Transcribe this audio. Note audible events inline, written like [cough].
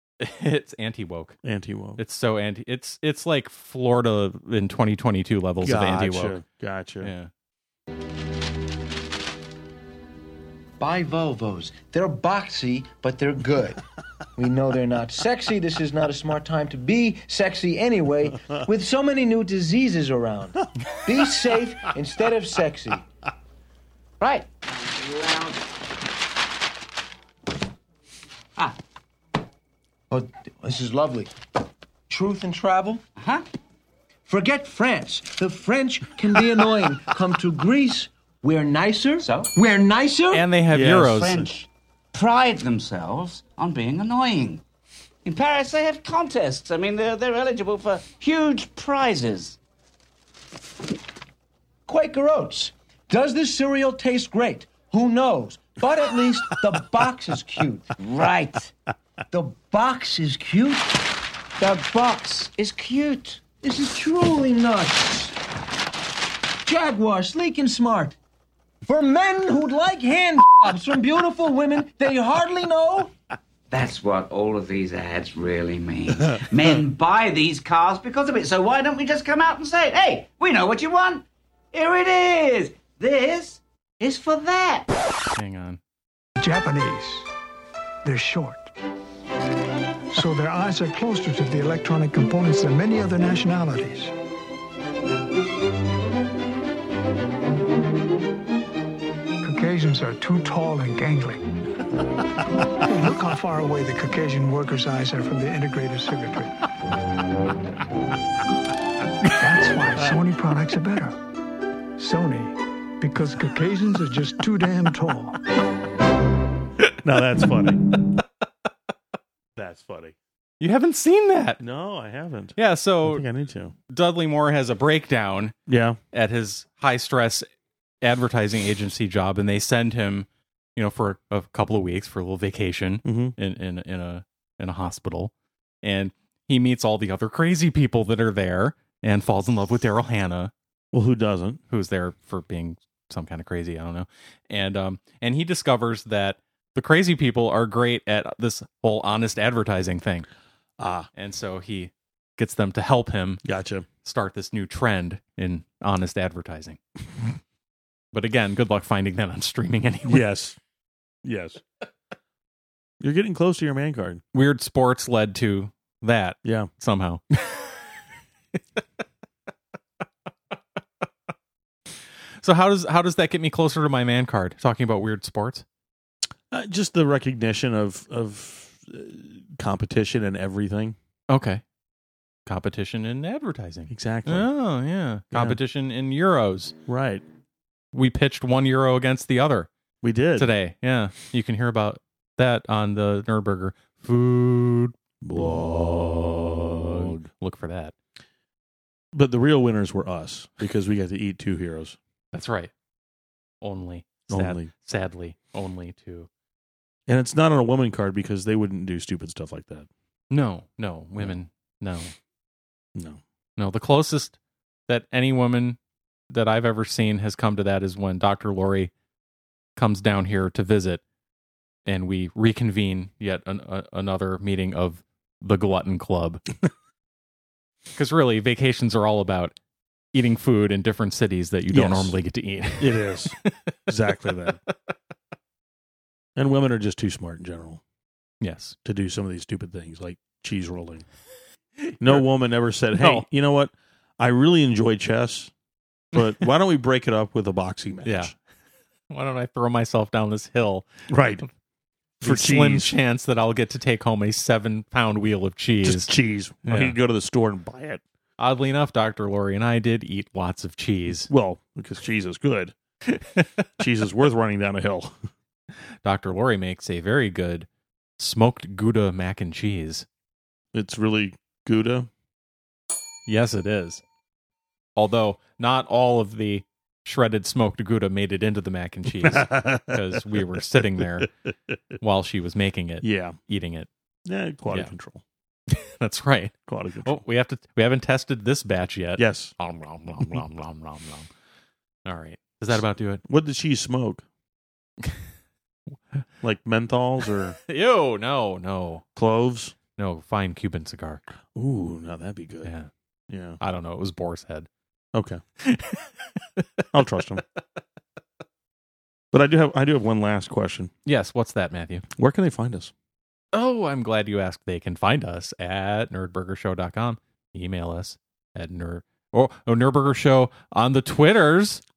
it's anti woke. Anti woke. It's so anti. It's it's like Florida in 2022 levels of anti woke. Gotcha. Yeah. Buy Volvos. They're boxy, but they're good. We know they're not sexy. This is not a smart time to be sexy anyway, with so many new diseases around. Be safe instead of sexy. Right. Ah. Oh, this is lovely. Truth and travel? Huh? Forget France. The French can be annoying. Come to Greece. We're nicer. So? We're nicer. And they have Yes. euros. French pride themselves on being annoying. In Paris, they have contests. I mean, they're, they're eligible for huge prizes. Quaker Oats. Does this cereal taste great? Who knows? But at least the box is cute. Right. The box is cute. The box. it's cute. This is truly nuts. Jaguar, sleek and smart. For men who'd like hand jobs from beautiful women they hardly know. That's what all of these ads really [laughs] mean. Men buy these cars because of it, so why don't we just come out and say, hey, we know what you want. Here it is. This is for that. Hang on. Japanese. They're short. So their eyes are closer to the electronic components than many other nationalities. Caucasians are too tall and gangly. Hey, look how far away the Caucasian workers' eyes are from the integrated circuitry. That's why Sony products are better. Sony, because Caucasians are just too damn tall. No, that's funny. [laughs] that's funny. You haven't seen that. No, I haven't. Yeah, I so think I need to. Dudley Moore has a breakdown Yeah. at his high stress advertising agency job, and they send him, you know, for a couple of weeks for a little vacation Mm-hmm. in, in in a in a hospital, and he meets all the other crazy people that are there and falls in love with Daryl Hannah, Well, who doesn't? who's there for being some kind of crazy, I don't know, and um and he discovers that the crazy people are great at this whole honest advertising thing, Ah, and so he gets them to help him [laughs] gotcha. start this new trend in honest advertising. but again, good luck finding that on streaming anyway. Yes. Yes. You're getting close to your man card. Weird sports led to that Yeah. somehow. so how does how does that get me closer to my man card? Talking about weird sports? Uh, just the recognition of of uh, competition and everything. Okay. Competition in advertising. Exactly. Oh, yeah. Competition in euros. Right. We pitched 1 euro against the other. We did. today. Yeah, you can hear about that on the Nurburger food blog. Look for that. But the real winners were us because we got to eat two heroes. That's right. Only, Only. sadly, only two. And it's not on a woman card because they wouldn't do stupid stuff like that. No, no, women, no, No. no. The closest that any woman that I've ever seen has come to that is when Doctor Lori comes down here to visit, and we reconvene yet an, a, another meeting of the Glutton [laughs] Club. Because really, vacations are all about eating food in different [laughs] cities that you don't Yes. normally get to eat. It is. exactly that. [laughs] And women are just too smart in general. Yes. To do some of these stupid things like cheese [laughs] rolling. No woman ever said, hey, No. you know what? I really enjoy chess, [laughs] but why don't we break it up with a boxing match? Yeah. [laughs] Why don't I throw myself down this hill? Right. The For slim cheese. chance that I'll get to take home a seven pound wheel of cheese. Just cheese. I Yeah. could go to the store and buy it. Oddly enough, Dr. Lori and I did eat lots of cheese. Well, because cheese is [laughs] good. cheese is worth running down a hill. Dr. Lori makes a very good smoked Gouda mac and cheese. It's really [laughs] Gouda? Yes, it is. Although not all of the shredded smoked Gouda made it into the mac and [laughs] cheese because we were sitting there while she was making it. Yeah. Eating it. Yeah, quality Yeah. control. That's right. Quality control. Oh, we have to. We haven't tested this batch yet. Yes. Om, nom, nom, nom, nom, nom, nom. All right. Does that about do it? What did she [laughs] smoke? like menthols or [laughs] Ew. No. No. cloves? No. Fine Cuban cigar. Ooh, now that'd be good. Yeah. Yeah. I don't know. It was boar's head. Okay. I'll trust him. But I do have I do have one last question. Yes. What's that, Matthew? Where can they find us? Oh, I'm glad you asked. They can find us at nerdburgershow.com. Email us at nerd oh, oh Nerdburger Show on the Twitters.